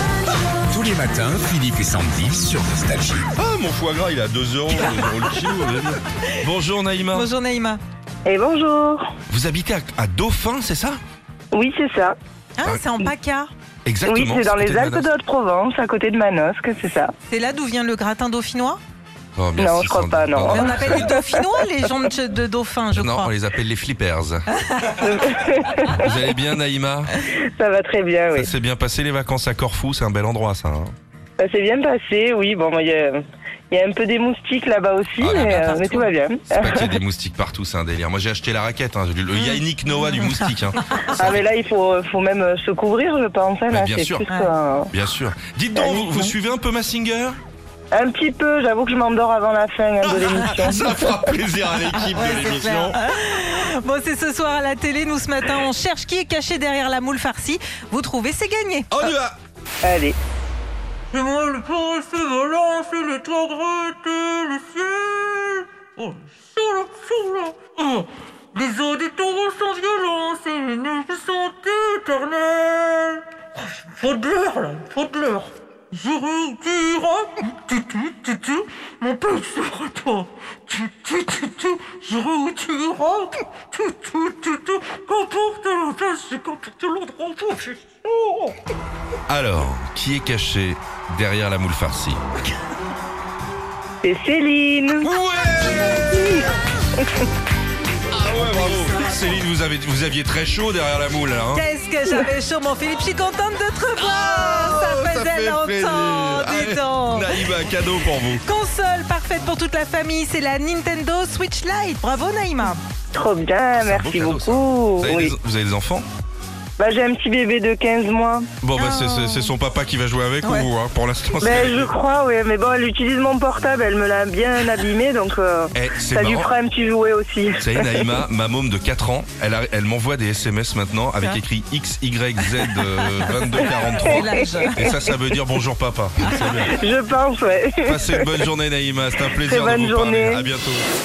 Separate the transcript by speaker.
Speaker 1: Tous les matins, Philippe et Sandy sur Nostalgie.
Speaker 2: Ah, mon foie gras, il a 2 euros dans le kilo. on va dire. Bonjour Naïma.
Speaker 3: Bonjour Naïma.
Speaker 4: Et bonjour.
Speaker 2: Vous habitez à, à Dauphin, c'est ça
Speaker 4: Oui, c'est ça.
Speaker 3: Ah, c'est en PACA.
Speaker 2: Exactement.
Speaker 4: oui, c'est dans les
Speaker 2: côté
Speaker 4: Alpes de
Speaker 2: Manosque.
Speaker 4: Haute-Provence, à côté de Manosque, c'est ça.
Speaker 3: C'est là d'où vient le gratin dauphinois
Speaker 2: Oh, merci,
Speaker 4: Non, je crois
Speaker 2: Sandy.
Speaker 4: pas, non.
Speaker 2: Pardon.
Speaker 3: Mais on appelle les dauphinois les gens de, de dauphin, je
Speaker 2: Non, on
Speaker 3: crois.
Speaker 2: les appelle les flippers. Vous allez bien Naïma
Speaker 4: ça va très bien, oui.
Speaker 2: Ça s'est bien passé les vacances à Corfou, c'est un bel endroit ça. hein.
Speaker 4: Ça s'est Bah, bien passé, oui. Bon, il y, a- il y a un peu des moustiques là-bas aussi,
Speaker 2: Ah, là,
Speaker 4: mais,
Speaker 2: là,
Speaker 4: euh,
Speaker 2: partout.
Speaker 4: mais tout va bien.
Speaker 2: C'est pas qu'il y a des moustiques partout, c'est un délire. Moi j'ai acheté la raquette, hein, le Yannick Noah du moustique. hein.
Speaker 4: Ah, mais là, il faut, faut même euh, se couvrir, je pense. hein,
Speaker 2: Mais
Speaker 4: Là,
Speaker 2: bien
Speaker 4: c'est
Speaker 2: sûr.
Speaker 4: plus euh,
Speaker 3: Ouais.
Speaker 4: qu'un-
Speaker 2: Bien sûr. Dites donc, vous, vous suivez un peu Massinger
Speaker 4: un petit peu. J'avoue que je m'endors avant la fin hein, de l'émission.
Speaker 2: Ça fera plaisir à l'équipe
Speaker 3: Ah Ouais,
Speaker 2: de
Speaker 3: c'est
Speaker 2: l'émission.
Speaker 3: Bon, c'est ce soir à la télé. Nous, ce matin, on cherche qui est caché derrière la moule farcie. Vous trouvez, c'est gagné.
Speaker 2: On y va
Speaker 4: Allez.
Speaker 5: C'est moi le port, c'est volant, c'est le regretter, le ciel. Oh, sourd, sourd. Oh, les eaux des taureaux sont violentes et les neiges sont éternelles. Oh, faut de l'heure, là, faut de l'heure. J'irai, tu iras, tu, tu, tu, tu, mon pays sur toi. Tu, tu, tu, tu, j'irai où tu iras, tu, tu, tu, tu, qu'importe l'endroit, c'est qu'importe l'endroit, c'est sourd.
Speaker 2: Alors, qui est caché derrière la moule farcie
Speaker 4: C'est Céline.
Speaker 2: Ouais Ah ouais, bravo Céline, vous, avez, vous aviez très chaud derrière la moule, là. hein
Speaker 3: Qu'est-ce que j'avais chaud, mon Philippe. Je suis contente de te revoir.
Speaker 2: Oh,
Speaker 3: ça faisait
Speaker 2: fait
Speaker 3: longtemps.
Speaker 2: plaisir.
Speaker 3: Dis
Speaker 2: Allez,
Speaker 3: donc.
Speaker 2: Naïma, cadeau pour vous.
Speaker 3: Console parfaite pour toute la famille, c'est la Nintendo Switch Lite. Bravo Naïma.
Speaker 4: Trop bien,
Speaker 2: C'est un beau
Speaker 4: merci
Speaker 2: cadeau, ça.
Speaker 4: beaucoup.
Speaker 2: Vous avez,
Speaker 4: Oui.
Speaker 2: des, vous avez des enfants
Speaker 4: Bah, J'ai un petit bébé de 15 mois.
Speaker 2: Bon, bah,
Speaker 3: Oh.
Speaker 2: c'est- c'est- c'est son papa qui va jouer avec
Speaker 3: Ouais.
Speaker 2: ou vous, hein, pour l'instant
Speaker 4: Ben,
Speaker 2: c'est-
Speaker 4: je crois, oui, mais bon, elle utilise mon portable, elle me l'a bien abîmé, donc euh,
Speaker 2: Eh, c'est
Speaker 4: ça lui
Speaker 2: marrant.
Speaker 4: fera un petit jouet aussi.
Speaker 2: Ça y est, Naïma, ma môme de 4 ans, elle, a- elle m'envoie des SMS maintenant avec
Speaker 3: Ça.
Speaker 2: écrit X, Y, Z, euh, 22, 43.
Speaker 3: C'est l'âge.
Speaker 2: Et ça, ça veut dire bonjour papa. C'est bien.
Speaker 4: Je pense, ouais.
Speaker 2: Passez une bonne journée, Naïma. C'est un plaisir
Speaker 4: bonne
Speaker 2: de vous
Speaker 4: journée.
Speaker 2: parler. À bientôt.